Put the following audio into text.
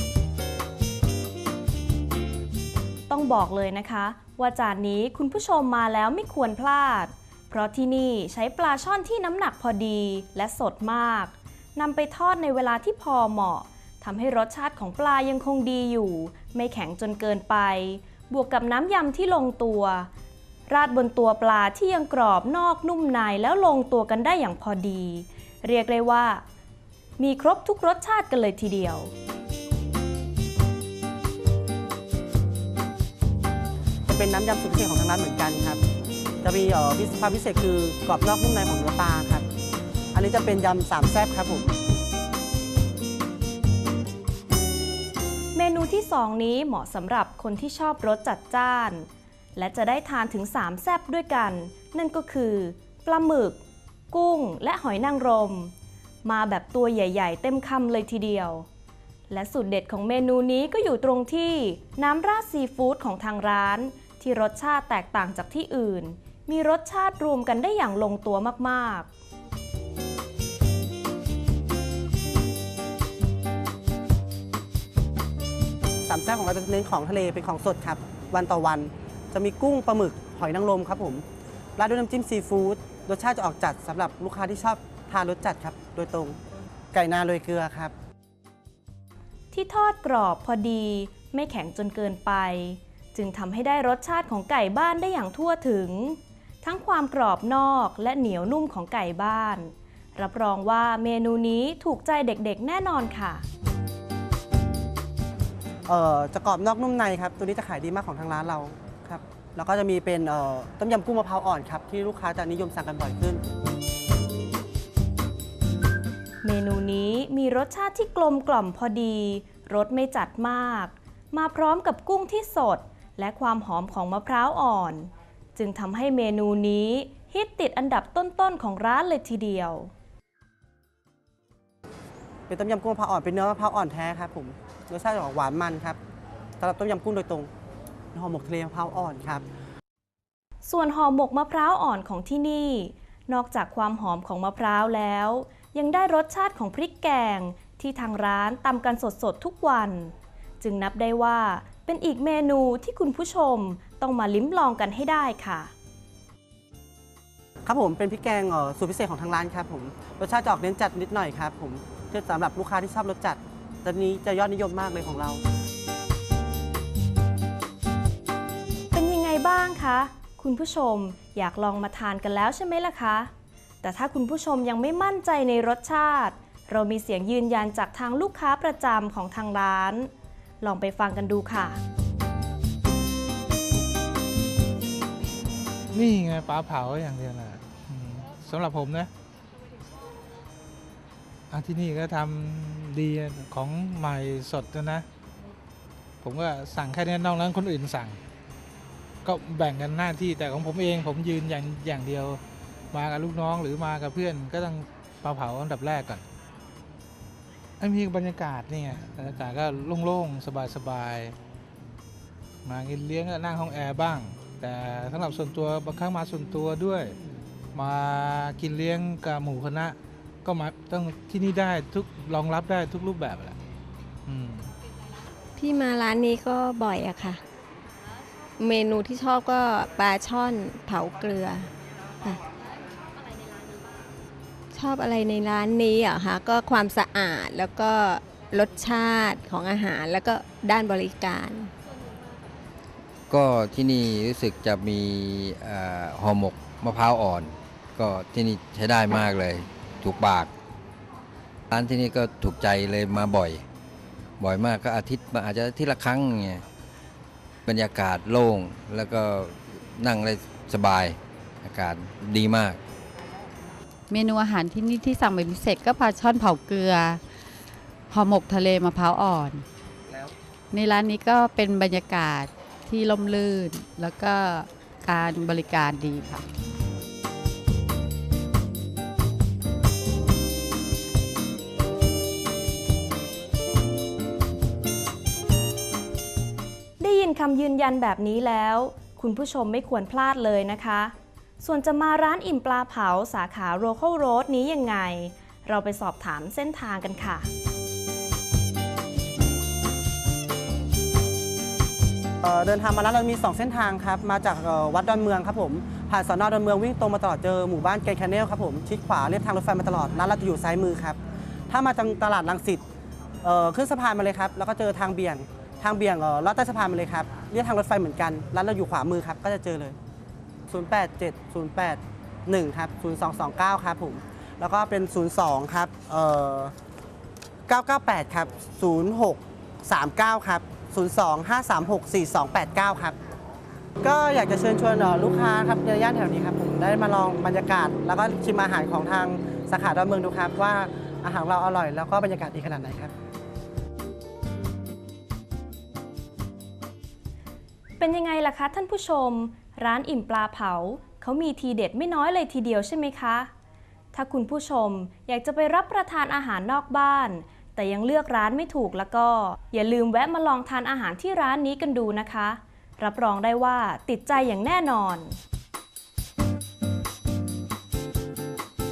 ต้องบอกเลยนะคะ ว่าจานนี้คุณผู้ชมมาแล้วไม่ควรพลาด เพราะที่นี่ใช้ปลาช่อนที่น้ำหนักพอดีและสดมากนำไปทอดในเวลาที่พอเหมาะทำให้รสชาติของปลายังคงดีอยู่ ไม่แข็งจนเกินไป บวกกับน้ำยำที่ลงตัว ราดบนตัวปลาที่ยังกรอบนอกนุ่มในแล้วลงตัวกันได้อย่างพอดี เรียกได้ว่า มีครบทุกรสชาติกันเลยทีเดียว จะเป็นน้ำยำสูตรพิเศษของทางร้านเหมือนกันครับ จะมีเอ่อพิความพิเศษคือกรอบนอกนุ่มในของเนื้อปลาครับ อันนี้จะเป็นยำสามแซ่บครับผม เมนูที่ 2 นี้เหมาะสำหรับคนที่ชอบรสจัดจ้าน และจะได้ทานถึง 3 แซ่บด้วยกัน นั่นก็คือ ปลาหมึก กุ้งและหอยนางรม มาแบบตัวใหญ่ ๆ เต็มคำเลยทีเดียว และสูตรเด็ดของเมนูนี้ก็อยู่ตรงที่น้ำราดซีฟู้ดของทางร้าน ที่รสชาติแตกต่างจากที่อื่น มีรสชาติรวมกันได้อย่างลงตัวมากๆสามแซ่บของเราจะเน้นของทะเลเป็นของสดครับ วันต่อวันจะมีกุ้งปลาหมึกหอยนางรมครับผมราดด้วยน้ำจิ้มซีฟู้ด รสชาติจะออกจัดสำหรับลูกค้าที่ชอบทานรสจัดครับ โดยตรงไก่นาโรยเกลือครับ ที่ทอดกรอบพอดี ไม่แข็งจนเกินไป จึงทำให้ได้รสชาติของไก่บ้านได้อย่างทั่วถึง ทั้งความกรอบนอกและเหนียวนุ่มของไก่บ้าน รับรองว่าเมนูนี้ถูกใจเด็กๆ แน่นอนค่ะเอ่อจะกรอบนอกนุ่มในครับ ตัวนี้จะขายดีมากของทางร้านเราครับ แล้วก็จะมีเป็นเอ่อต้มยำกุ้งมะพร้าวอ่อนครับที่ลูกค้าจะนิยมสั่งกันบ่อยขึ้น เมนูนี้มีรสชาติที่กลมกล่อมพอดี รสไม่จัดมาก มาพร้อมกับกุ้งที่สด และความหอมของมะพร้าวอ่อน จึงทำให้เมนูนี้ฮิตติดอันดับต้นๆของร้านเลยทีเดียว เป็นต้มยำกุ้งมะพร้าวอ่อนเป็นเนื้อมะพร้าวอ่อนแท้ครับผมรสชาติจะออกหวานมันครับสำหรับต้มยำกุ้งโดยตรง ห่อหมกทะเลมะพร้าวอ่อนครับ ส่วนห่อหมกมะพร้าวอ่อนของที่นี่ นอกจากความหอมของมะพร้าวแล้ว ยังได้รสชาติของพริกแกงที่ทางร้านตำกันสดๆทุกวัน จึงนับได้ว่าเป็นอีกเมนูที่คุณผู้ชมต้องมาลิ้มลองกันให้ได้ค่ะ ครับผมเป็นพริกแกงเอ่อสูตรพิเศษของทางร้านครับผมรสชาติจะออกเน้นจัดนิดหน่อยครับผมเพื่อสำหรับลูกค้าที่ชอบรสจัดตอนนี้จะยอดนิยมมากเลยของเรา บ้างคะ คุณผู้ชมอยากลองมาทานกันแล้วใช่ไหมล่ะคะ แต่ถ้าคุณผู้ชมยังไม่มั่นใจในรสชาติ เรามีเสียงยืนยันจากทางลูกค้าประจำของทางร้าน ลองไปฟังกันดูค่ะ นี่ไงปลาเผาอย่างเดียวนะอืมสำหรับผมนะอาที่นี่ก็ทำดีของใหม่สดนะนะ ผมก็สั่งแค่นี้นอกนั้นคนอื่นสั่ง ก็แบ่งกันหน้าที่แต่ของผมเองผมยืนอย่างอย่างเดียว มากับลูกน้องหรือมากับเพื่อนก็ต้องปลาเผาอันดับแรกก่อนไอ้มีบรรยากาศเนี่ยบรรยากาศก็โล่งๆสบายๆมากินเลี้ยงก็นั่งห้องแอร์บ้าง แต่สำหรับส่วนตัวบางครั้งมาส่วนตัวด้วย มากินเลี้ยงกับหมู่คณะ ก็มาต้องที่นี่ได้ทุกรองรับได้ทุกรูปแบบแหละพี่มาร้านนี้ก็บ่อยอะค่ะ เมนูที่ชอบก็ปลาช่อนเผาเกลือค่ะชอบอะไรในร้านนี้อะคะก็ความสะอาดแล้วก็รสชาติของอาหารแล้วก็ด้านบริการ ก็ที่นี่รู้สึกจะมีเอ่อห่อหมกมะพร้าวอ่อน ก็ที่นี่ใช้ได้มากเลย ถูกปาก ร้านที่นี่ก็ถูกใจเลยมาบ่อย บ่อยมากก็อาทิตย์มาอาจจะอาทิตย์ละครั้งเงี้ย บรรยากาศโล่งแล้วก็นั่งได้สบายอากาศดีมาก เมนูอาหารที่นี่ที่สั่งเป็นพิเศษก็ปลาช่อนเผาเกลือห่อหมกทะเลมะพร้าวอ่อน ในร้านนี้ก็เป็นบรรยากาศที่ล่มลื่น แล้วก็การบริการดีค่ะ คำยืนยันแบบนี้แล้ว คุณผู้ชมไม่ควรพลาดเลยนะคะ ส่วนจะมาร้านอิ่มปลาเผาสาขาโร c ค l โร d นี้ยังไง เราไปสอบถามเส้นทางกันค่ะเเดินทางมาร้านเรามี 2 เส้นทางครับ มาจากวัดดอนเมืองครับผม ผ่านสอนอดอนเมืองวิ่งตรงมาตลอดเจอหมู่บ้านเกนแคนเนลครับผม ชิดขวาเรียบทางรถไฟมาตลอด ร้านเราจะอยู่ซ้ายมือครับ ถ้ามาจากตลาดลังสิตเออขึ้นสะพานมาเลยครับ แล้วก็เจอทางเบี่ยง ทางเบี่ยงเอ่อลอดใต้สะพานมาเลยครับเรียบทางรถไฟเหมือนกัน ร้านเราอยู่ขวามือครับ ก็จะเจอเลย 087081ครับ0229 ครับผม แล้วก็เป็น 02 ครับเอ่อ998 ครับ 0639 ครับ 02-536-4289 ครับ ก็อยากจะเชิญชวนลูกค้าครับในย่านแถวนี้ครับผมได้มาลองบรรยากาศ แล้วก็ชิมอาหารของทางสาขาดอนเมืองดูครับ ว่าอาหารเราอร่อยแล้วก็บรรยากาศดีขนาดไหนครับ เป็นยังไงล่ะคะท่านผู้ชม ร้านอิ่มปลาเผา เขามีทีเด็ดไม่น้อยเลยทีเดียวใช่ไหมคะ ถ้าคุณผู้ชมอยากจะไปรับประทานอาหารนอกบ้าน แต่ยังเลือกร้านไม่ถูกแล้วก็ อย่าลืมแวะมาลองทานอาหารที่ร้านนี้กันดูนะคะ รับรองได้ว่าติดใจอย่างแน่นอน